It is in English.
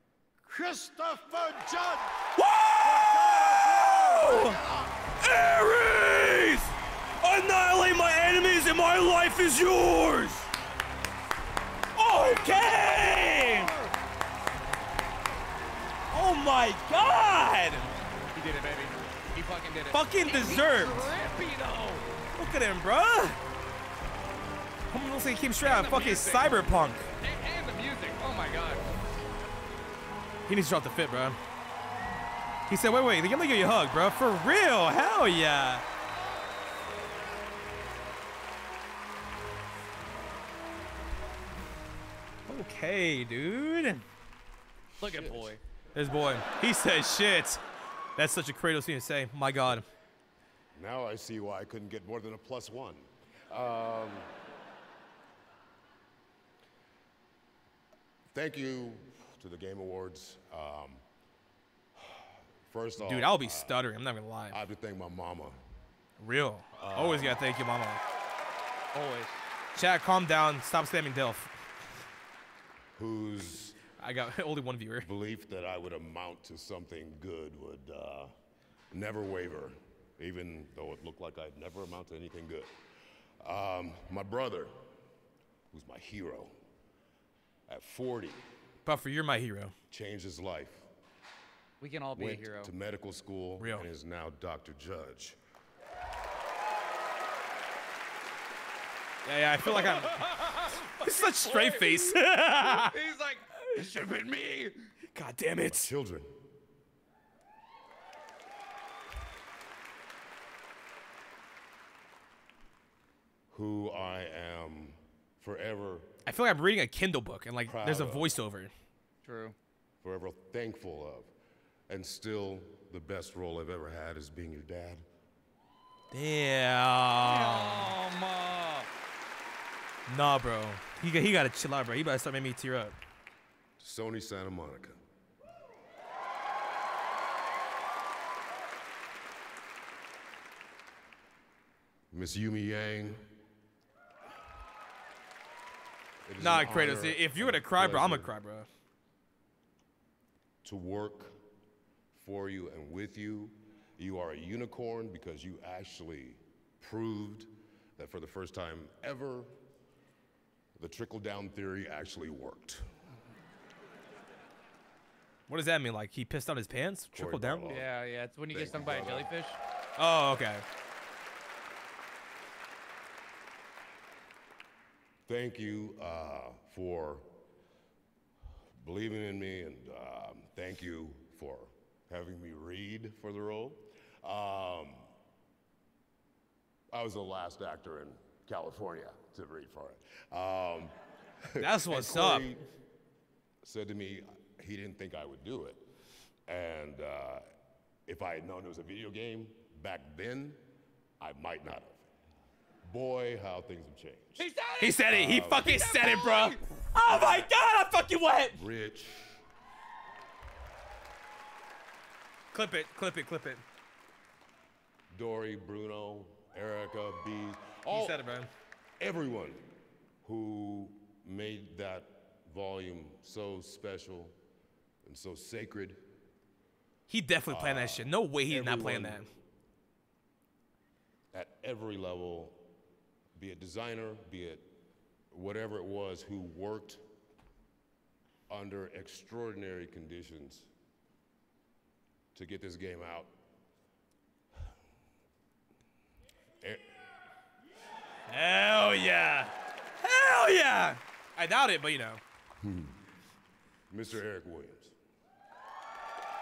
Christopher Judge. Whoa! Ares! Annihilate my enemies and my life is yours! Okay. Oh my god. He did it, baby. He fucking did it. Fucking He- he's deserved. trippy, though. Look at him, bruh. I'm looks like he came straight out of fucking cyberpunk. And, and the music. Oh my god. He needs to drop the fit, bro. He said, wait, wait, let me give you a hug, bro. For real. Hell yeah. Okay, dude. Look at boy. This boy. He says shit. That's such a Kratos thing to say. My God. Now I see why I couldn't get more than a plus one. Um, thank you to the Game Awards. Um, first off, Dude, I'll be uh, stuttering. I'm not gonna lie. I have to thank my mama. Real. Always gotta thank you, mama. Always. Chat, calm down. Stop spamming Delph. Whose I got only one viewer. belief that I would amount to something good would uh, never waver, even though it looked like I'd never amount to anything good. Um, my brother, who's my hero, at 40, Buffer, you're my hero. changed his life. We can all be went a hero. to medical school Real. and is now Dr. Judge. Yeah, yeah, I feel like I'm such straight face. He's like, it should have been me. God damn it. Children. Who I am forever, I feel like I'm reading a Kindle book and like Proud there's a of. voiceover. True. forever thankful of, and still the best role I've ever had is being your dad. Damn. Uh, Nah, bro. He, got- he gotta chill out, bro. He better start making me tear up. Sony Santa Monica. Miss Yumi Yang. Nah, Kratos. If you're gonna cry, bro, I'm gonna cry, bro. To work for you and with you. You are a unicorn because you actually proved that for the first time ever, the trickle down theory actually worked. What does that mean? Like he pissed on his pants? Trickle down? Yeah, yeah. It's when you get stung you, by a jellyfish. Oh, okay. Thank you uh, for believing in me, and um, thank you for having me read for the role. Um, I was the last actor in California to read for it. Um, That's and what's up. Said to me he didn't think I would do it, and uh, if I had known it was a video game back then, I might not have. Boy, how things have changed. He said He said it. He Um, fucking said it, bro. Oh my god, I'm fucking wet. Rich, Clip it, clip it, clip it. Dory, Bruno, Erica, B, He said it, bro. everyone who made that volume so special and so sacred. He definitely planned that ah, shit. No way he did not plan that. At every level, be it designer, be it whatever it was, who worked under extraordinary conditions to get this game out. E- Hell yeah. Hell yeah. I doubt it, but you know. Hmm. Mr. Eric Williams.